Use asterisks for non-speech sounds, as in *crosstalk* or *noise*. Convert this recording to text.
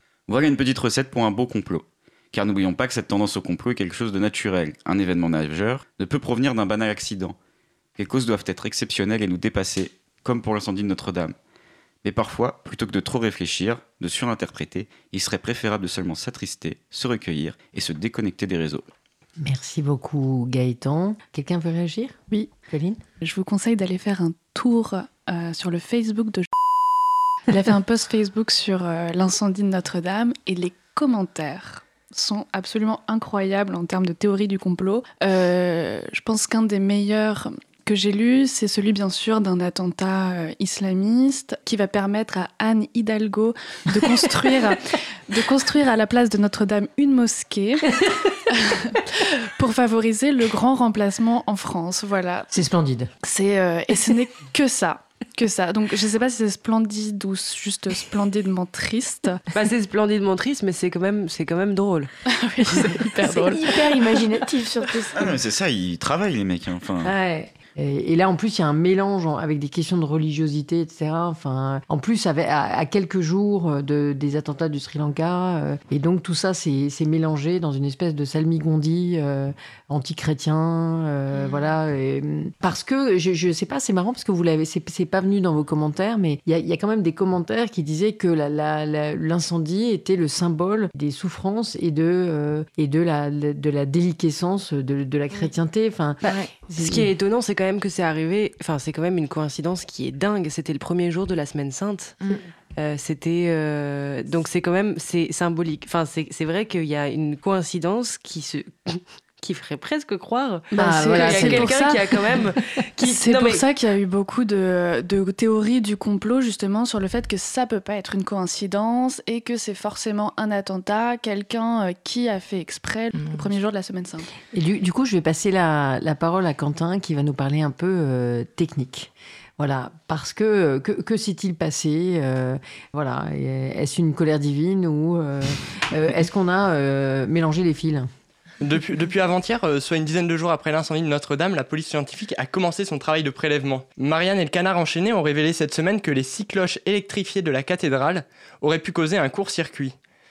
Voilà une petite recette pour un beau complot. Car n'oublions pas que cette tendance au complot est quelque chose de naturel. Un événement majeur ne peut provenir d'un banal accident. Les causes doivent être exceptionnelles et nous dépasser, comme pour l'incendie de Notre-Dame. Mais parfois, plutôt que de trop réfléchir, de surinterpréter, il serait préférable de seulement s'attrister, se recueillir et se déconnecter des réseaux. Merci beaucoup Gaëtan. Quelqu'un veut réagir? Oui. Colline Je vous conseille d'aller faire un tour euh, sur le Facebook de. Il a fait un post Facebook sur euh, l'incendie de Notre-Dame et les commentaires sont absolument incroyables en termes de théorie du complot. Euh, je pense qu'un des meilleurs que j'ai lu, c'est celui bien sûr d'un attentat euh, islamiste qui va permettre à Anne Hidalgo de *laughs* construire, de construire à la place de Notre-Dame une mosquée *laughs* pour favoriser le grand remplacement en France. Voilà. C'est splendide. C'est euh, et ce n'est que ça. Que ça. Donc je sais pas si c'est splendide ou juste splendidement triste. *laughs* Bah, c'est splendidement triste, mais c'est quand même, c'est quand même drôle. *laughs* oui, c'est hyper drôle. C'est hyper imaginatif surtout. Ah non, mais c'est ça, ils travaillent les mecs. hein. Enfin, Ouais. Et, et là, en plus, il y a un mélange avec des questions de religiosité, etc. Enfin, en plus, avec, à, à quelques jours de, des attentats du Sri Lanka. euh, et donc, tout ça, c'est mélangé dans une espèce de salmigondi euh, anti-chrétien. euh, Voilà. et, hum, parce que, je, je sais pas, c'est marrant parce que vous l'avez, c'est pas venu dans vos commentaires, mais il y y a quand même des commentaires qui disaient que l'incendie était le symbole des souffrances et de, euh, et de, la, de la déliquescence de, de la chrétienté. Enfin, Ce qui est étonnant, c'est quand même que c'est arrivé. Enfin, c'est quand même une coïncidence qui est dingue. C'était le premier jour de la semaine sainte. Mm. Euh, c'était euh, donc c'est quand même c'est symbolique. Enfin, c'est c'est vrai qu'il y a une coïncidence qui se qui ferait presque croire Bah, Ah, c'est- voilà, quelqu'un qui a quand même qui *laughs* C'est pour mais- ça qu'il y a eu beaucoup de, de théories du complot justement sur le fait que ça peut pas être une coïncidence et que c'est forcément un attentat, quelqu'un euh, qui a fait exprès le premier jour de la semaine sainte. Et du, du coup, je vais passer la, la parole à Quentin qui va nous parler un peu euh, technique. Voilà, parce que que, que s'est-il passé euh, Voilà, est-ce une colère divine ou euh, est-ce qu'on a euh, mélangé les fils? Depuis, avant-hier, euh, soit une dizaine de jours après l'incendie de Notre-Dame, la police scientifique a commencé son travail de prélèvement. Marianne et le canard enchaîné ont révélé cette semaine que les six cloches électrifiées de la cathédrale auraient pu causer un court-circuit.